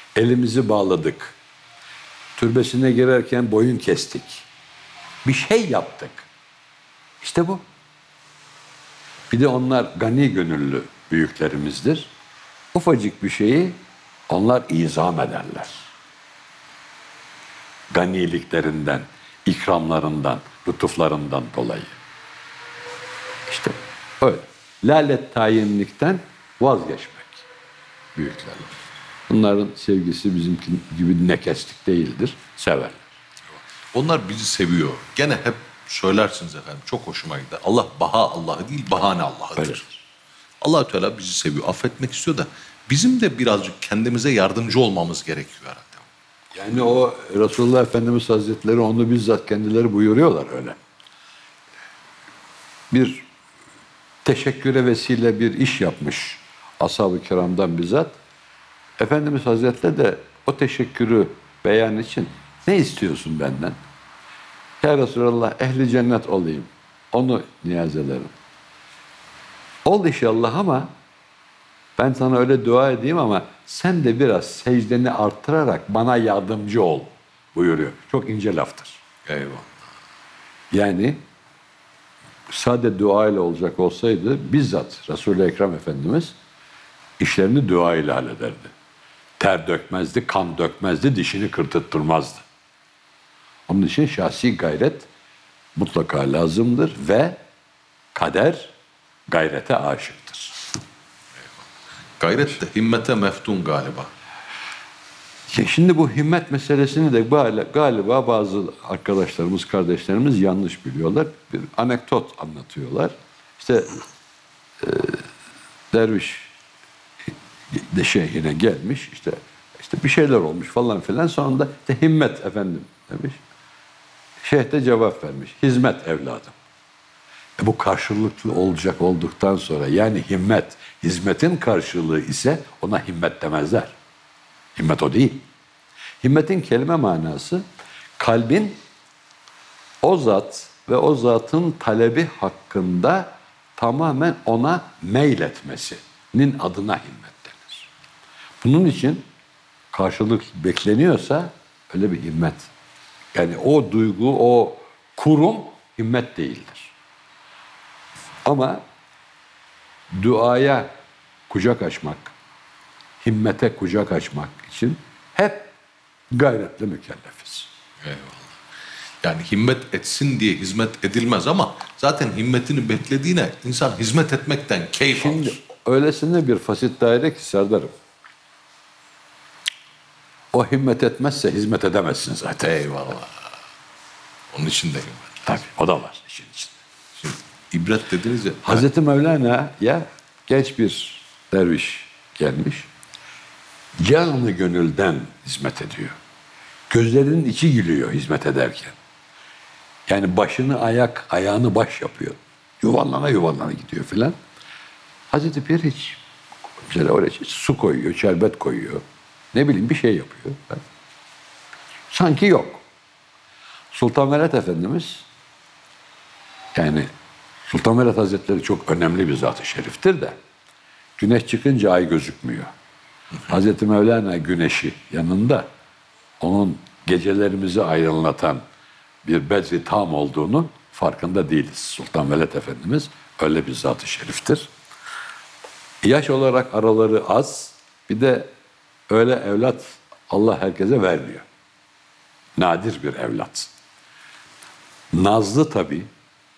Elimizi bağladık. Türbesine girerken boyun kestik. Bir şey yaptık. İşte bu. Bir de onlar gani gönüllü büyüklerimizdir. Ufacık bir şeyi onlar izam ederler. Ganiliklerinden, ikramlarından, lütuflarından dolayı. İşte öyle. Lalet tayinlikten vazgeçmek büyüklerle. Bunların sevgisi bizimki gibi nekeslik değildir. Severler. Onlar bizi seviyor. Gene hep söylersiniz efendim. Çok hoşuma gider. Allah baha Allah'ı değil, bahane Allah'ıdır. Öyle. allah Teala bizi seviyor, affetmek istiyor da bizim de birazcık kendimize yardımcı olmamız gerekiyor herhalde. Yani o Resulullah Efendimiz Hazretleri onu bizzat kendileri buyuruyorlar öyle. Bir teşekküre vesile bir iş yapmış ashab-ı kiramdan bizzat. Efendimiz Hazretleri de o teşekkürü beyan için ne istiyorsun benden? Ya Resulallah ehli cennet olayım. Onu niyaz ederim. Ol inşallah ama ben sana öyle dua edeyim ama sen de biraz secdeni arttırarak bana yardımcı ol buyuruyor. Çok ince laftır. Eyvallah. Yani sade dua ile olacak olsaydı bizzat Resul-i Ekrem Efendimiz işlerini dua ile hallederdi. Ter dökmezdi, kan dökmezdi, dişini kırtıttırmazdı. Onun için şahsi gayret mutlaka lazımdır ve kader gayrete aşıktır. Gayret de himmete meftun galiba. Ya Şimdi bu himmet meselesini de gal- galiba bazı arkadaşlarımız, kardeşlerimiz yanlış biliyorlar. Bir anekdot anlatıyorlar. İşte e, derviş de şeyhine gelmiş işte işte bir şeyler olmuş falan filan sonunda işte himmet efendim demiş. Şeyh de cevap vermiş. Hizmet evladım. E bu karşılıklı olacak olduktan sonra yani himmet, hizmetin karşılığı ise ona himmet demezler. Himmet o değil. Himmetin kelime manası kalbin o zat ve o zatın talebi hakkında tamamen ona meyletmesinin adına himmet denir. Bunun için karşılık bekleniyorsa öyle bir himmet. Yani o duygu, o kurum himmet değildir. Ama duaya kucak açmak, himmete kucak açmak için hep gayretle mükellefiz. Eyvallah. Yani himmet etsin diye hizmet edilmez ama zaten himmetini beklediğine insan hizmet etmekten keyif Şimdi alır. öylesine bir fasit daire ki Serdar'ım. O himmet etmezse hizmet edemezsin zaten. Eyvallah. Onun için de himmet. Tabii o da var. Şimdi ibret dediniz ya. Hazreti Mevlana'ya genç bir derviş gelmiş. Canı gönülden hizmet ediyor. Gözlerinin içi gülüyor hizmet ederken. Yani başını ayak, ayağını baş yapıyor. Yuvarlana yuvarlana gidiyor filan. Hazreti Pir hiç mesela öyle şey, su koyuyor, şerbet koyuyor. Ne bileyim bir şey yapıyor. Sanki yok. Sultan Velat Efendimiz yani Sultan Velat Hazretleri çok önemli bir zat-ı şeriftir de güneş çıkınca ay gözükmüyor. Hazreti Mevlana güneşi yanında onun gecelerimizi aydınlatan bir bedri tam olduğunun farkında değiliz. Sultan Velat Efendimiz öyle bir zat-ı şeriftir. Yaş olarak araları az bir de öyle evlat Allah herkese vermiyor. Nadir bir evlat. Nazlı tabii